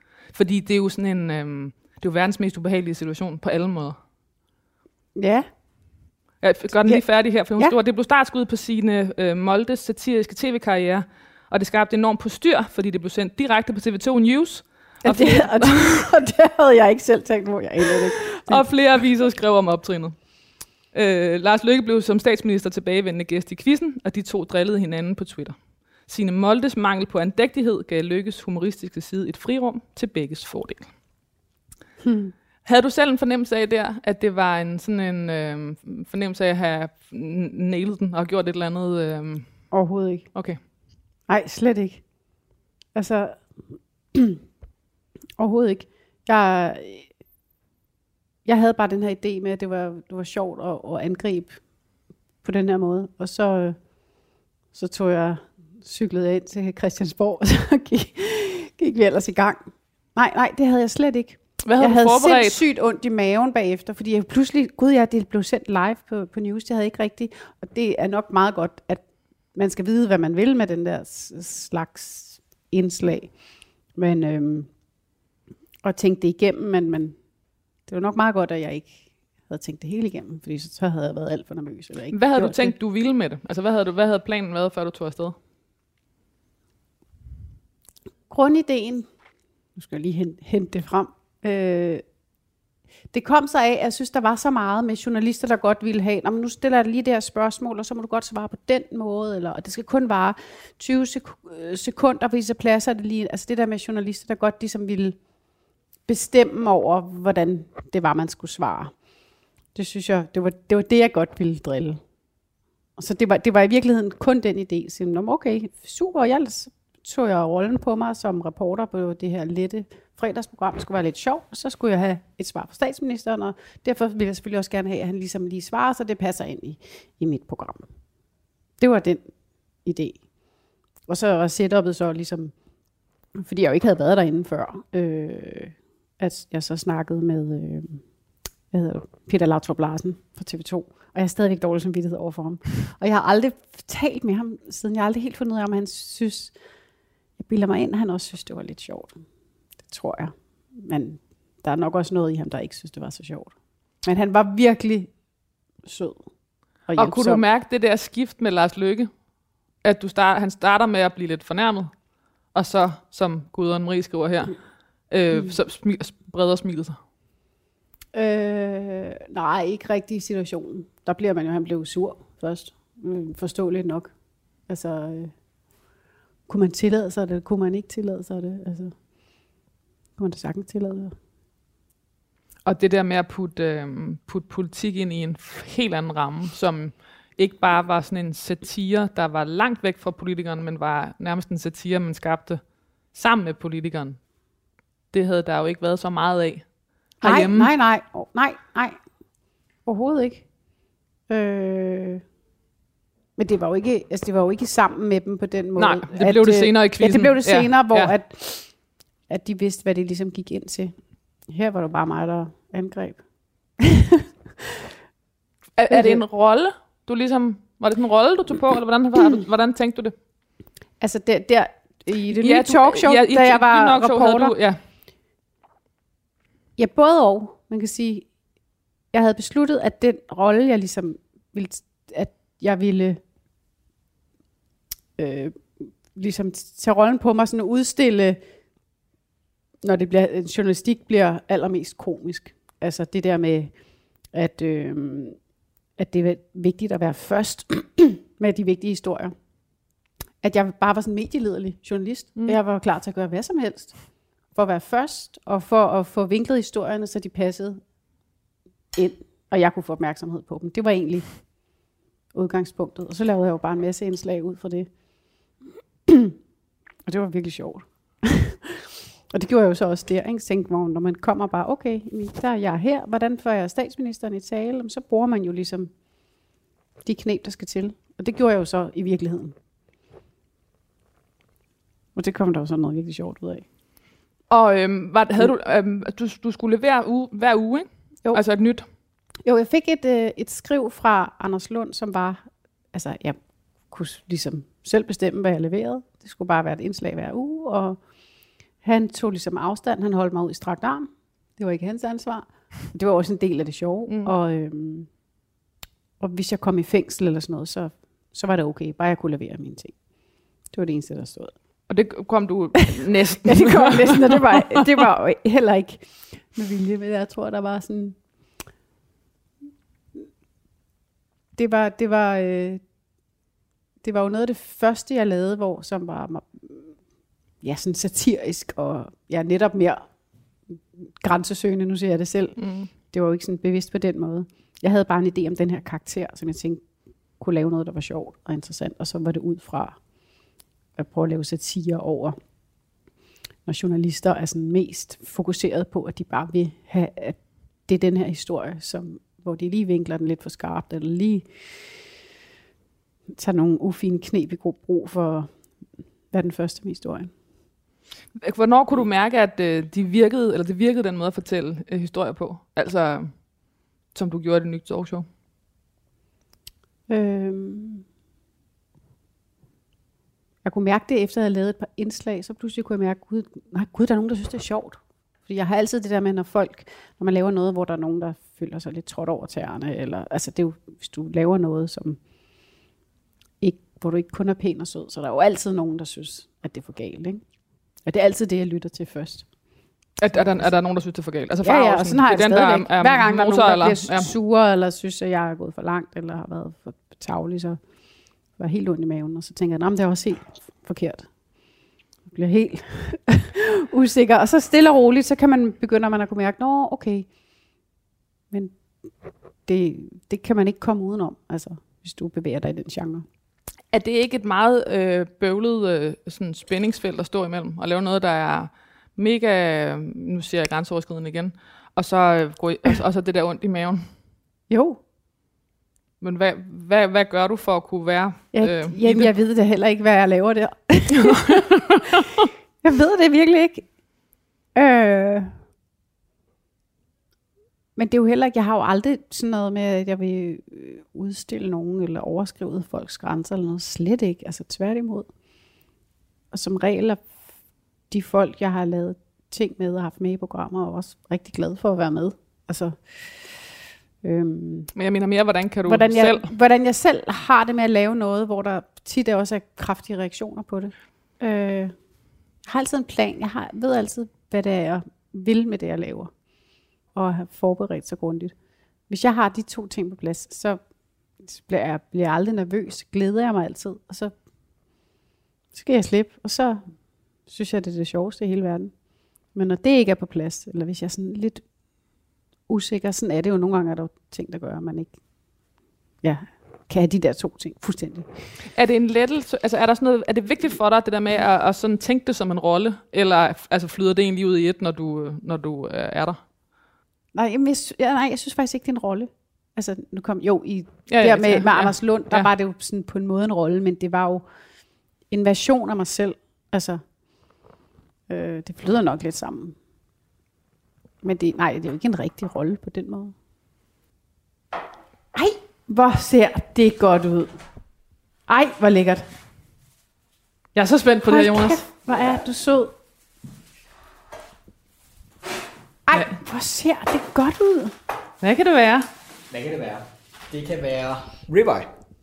Fordi det er jo sådan en, øhm, det er jo verdens mest ubehagelige situation på alle måder. Ja. Jeg gør den lige færdig her, for hun Ja. ja. skriver, det blev startskud på sine øh, Moldes satiriske tv-karriere, og det skabte enormt på styr, fordi det blev sendt direkte på TV2 News, Og det, og, det, og det havde jeg ikke selv tænkt på. Jeg ikke. og flere aviser skrev om optrinet. Øh, Lars Løkke blev som statsminister tilbagevendende gæst i quizzen, og de to drillede hinanden på Twitter. Sine Moldes mangel på andægtighed gav Lykkes humoristiske side et frirum til begges fordel. Hmm. Havde du selv en fornemmelse af der, at det var en sådan en øh, fornemmelse af at have nailet den og gjort et eller andet? Øh, Overhovedet ikke. okay. Nej, slet ikke. Altså, overhovedet ikke. Jeg, jeg havde bare den her idé med, at det var, det var sjovt at, at angribe på den her måde. Og så, så tog jeg cyklet ind til Christiansborg, og så gik, gik vi ellers i gang. Nej, nej, det havde jeg slet ikke. Hvad havde jeg havde forberedt? sindssygt ondt i maven bagefter, fordi jeg pludselig, gud ja, det blev sendt live på, på news, det havde jeg ikke rigtigt. Og det er nok meget godt, at man skal vide, hvad man vil med den der slags indslag. Men, øhm, og tænke det igennem, men, men det var nok meget godt, at jeg ikke havde tænkt det hele igennem, fordi så, så havde jeg været alt for nervøs. Eller ikke Hvad havde du tænkt, du ville med det? Altså, hvad havde, du, hvad havde planen været, før du tog afsted? grundideen, nu skal jeg lige hente, hente det frem, øh, det kom så af, at jeg synes, der var så meget med journalister, der godt ville have, men nu stiller jeg lige det her spørgsmål, og så må du godt svare på den måde, eller, og det skal kun vare 20 sek- øh, sekunder, fordi så pladser det lige, altså det der med journalister, der godt ligesom ville bestemme over, hvordan det var, man skulle svare. Det synes jeg, det var det, var det jeg godt ville drille. Og så det var, det var i virkeligheden kun den idé, så okay, super, jeg tog jeg rollen på mig som reporter på det her lette fredagsprogram. Skulle være lidt sjov, så skulle jeg have et svar fra statsministeren, og derfor vil jeg selvfølgelig også gerne have, at han ligesom lige svarer, så det passer ind i, i mit program. Det var den idé. Og så var setupet så ligesom, fordi jeg jo ikke havde været derinde før, øh, at jeg så snakkede med øh, hvad hedder det, Peter Lautrup Larsen fra TV2, og jeg er stadigvæk dårlig samvittighed over for ham. Og jeg har aldrig talt med ham, siden jeg har aldrig helt fundet ud af, om han synes, jeg bilder mig ind, at han også synes, det var lidt sjovt. Tror jeg. Men der er nok også noget i ham, der ikke synes, det var så sjovt. Men han var virkelig sød. Og, og kunne du mærke det der skift med Lars Løkke? At du start, han starter med at blive lidt fornærmet, og så, som Gudrun Marie skriver her, øh, mm. så smil, breder smilet sig? Øh, nej, ikke rigtig i situationen. Der bliver man jo, han blev sur først. Mm, forståeligt nok. Altså, øh, kunne man tillade sig det? Kunne man ikke tillade sig det? Altså, kunne man da sagtens tillade? Og det der med at putte, øh, putte politik ind i en helt anden ramme, som ikke bare var sådan en satire, der var langt væk fra politikeren, men var nærmest en satire, man skabte sammen med politikeren. Det havde der jo ikke været så meget af herhjemme. Nej, nej, nej. Oh, nej, nej. Overhovedet ikke. Øh, men det var jo ikke, altså det var jo ikke sammen med dem på den måde. Nej, det blev at, det øh, senere i quizzen. Ja, det blev det senere, ja, hvor ja. At, at de vidste, hvad det ligesom gik ind til. Her var det bare mig, der angreb. er, er det en rolle, du ligesom, var det en rolle, du tog på, eller hvordan, var, hvordan tænkte du det? Altså der, der i det nye ja, talkshow, ja, i, da jeg var reporter, du, ja. Ja, både og. Man kan sige, jeg havde besluttet, at den rolle, jeg ligesom ville, at jeg ville øh, ligesom tage rollen på mig, sådan at udstille, når det bliver, en journalistik bliver allermest komisk. Altså det der med, at, øh, at det er vigtigt at være først med de vigtige historier. At jeg bare var sådan en medielederlig journalist. Mm. Jeg var klar til at gøre hvad som helst for at være først, og for at få vinklet historierne, så de passede ind, og jeg kunne få opmærksomhed på dem. Det var egentlig udgangspunktet. Og så lavede jeg jo bare en masse indslag ud fra det. og det var virkelig sjovt. og det gjorde jeg jo så også der, ikke? Tænkte, når man kommer bare, okay, der er jeg her, hvordan får jeg statsministeren i tale? Så bruger man jo ligesom de knep, der skal til. Og det gjorde jeg jo så i virkeligheden. Og det kom der jo så noget virkelig sjovt ud af. Og øhm, var, havde du, øhm, du, du skulle levere uge, hver uge, ikke? Jo. Altså et nyt? Jo, jeg fik et, øh, et skriv fra Anders Lund, som var, altså jeg kunne ligesom selv bestemme, hvad jeg leverede. Det skulle bare være et indslag hver uge, og han tog ligesom afstand, han holdt mig ud i strakt arm. Det var ikke hans ansvar. Det var også en del af det sjove. Mm. Og, øhm, og hvis jeg kom i fængsel eller sådan noget, så, så var det okay, bare jeg kunne levere mine ting. Det var det eneste, der stod. Og det kom du næsten. ja, det kom næsten, og det var, det var heller ikke med vilje, men jeg tror, der var sådan... Det var, det var, øh, det var jo noget af det første, jeg lavede, hvor som var ja, sådan satirisk, og ja, netop mere grænsesøgende, nu siger jeg det selv. Mm. Det var jo ikke sådan bevidst på den måde. Jeg havde bare en idé om den her karakter, som jeg tænkte kunne lave noget, der var sjovt og interessant, og så var det ud fra at prøve at lave satire over, når journalister er sådan mest fokuseret på, at de bare vil have, at det er den her historie, som, hvor de lige vinkler den lidt for skarpt, eller lige tager nogle ufine knep i god brug for, hvad den første med historien. Hvornår kunne du mærke, at øh, de virkede, eller det virkede den måde at fortælle øh, historier på? Altså, som du gjorde i det nye talkshow? Øhm, jeg kunne mærke det, efter jeg havde lavet et par indslag, så pludselig kunne jeg mærke, gud, nej, gud, der er nogen, der synes, det er sjovt. Fordi jeg har altid det der med, når folk, når man laver noget, hvor der er nogen, der føler sig lidt trådt over tæerne, eller, altså det er jo, hvis du laver noget, som ikke, hvor du ikke kun er pæn og sød, så der er jo altid nogen, der synes, at det er for galt, ikke? Og det er altid det, jeg lytter til først. Er, er, der, er der nogen, der synes, det er for galt? Altså Ja, ja, og sådan har jeg det stadigvæk. der er, Hver gang der er nogen, der eller, bliver ja. sure, eller synes, at jeg er gået for langt, eller har været for tavlig, så var helt ondt i maven. Og så tænker jeg, "Nå, men det er også helt forkert. Jeg bliver helt usikker. Og så stille og roligt, så kan man begynde, man at kunne mærke, nå, okay. Men det, det kan man ikke komme udenom, altså, hvis du bevæger dig i den genre. Er det ikke et meget øh, bøvlet øh, sådan spændingsfelt at stå imellem? Og lave noget, der er mega, nu siger jeg grænseoverskridende igen, og så, øh, gå i, og, og så det der ondt i maven. Jo, Men hvad, hvad, hvad gør du for at kunne være jeg, øh, jamen, jeg ved det heller ikke, hvad jeg laver der. jeg ved det virkelig ikke. Øh, men det er jo heller ikke, jeg har jo aldrig sådan noget med, at jeg vil øh, udstille nogen, eller overskrive folks grænser, eller noget. Slet ikke, altså tværtimod. Og som regel er de folk, jeg har lavet ting med og haft med i programmer, er også rigtig glad for at være med. Altså, øhm, Men jeg mener mere, hvordan kan du hvordan jeg, selv... hvordan jeg selv har det med at lave noget, hvor der tit er også er kraftige reaktioner på det. Øh, jeg har altid en plan. Jeg har, ved altid, hvad det er, jeg vil med det, jeg laver. Og har forberedt sig grundigt. Hvis jeg har de to ting på plads, så bliver jeg, bliver jeg aldrig nervøs. Glæder jeg mig altid. Og så skal jeg slippe. Og så synes jeg, det er det sjoveste i hele verden. Men når det ikke er på plads, eller hvis jeg er sådan lidt usikker, sådan er det jo nogle gange, er der jo ting, der gør, at man ikke ja, kan have de der to ting fuldstændig. Er det en lettelse? Altså er, der sådan noget, er det vigtigt for dig, det der med at, at sådan tænke det som en rolle? Eller altså, flyder det egentlig ud i et, når du, når du øh, er der? Nej, jamen, jeg, ja, nej, jeg synes faktisk ikke, det er en rolle. Altså, nu kom jo i Ja, der med, ja, med. Anders Lund, der Ja. var det jo sådan på en måde en rolle, men det var jo en version af mig selv. Altså, øh, det flyder nok lidt sammen. Men det, nej, det er jo ikke en rigtig rolle på den måde. Ej, hvor ser det godt ud. Ej, hvor lækkert. Jeg er så spændt på det Hold Jonas. Kæft, hvor er du sød. Ej, hvor ser det godt ud. Hvad kan det være? Hvad kan det være? Det kan være ribeye.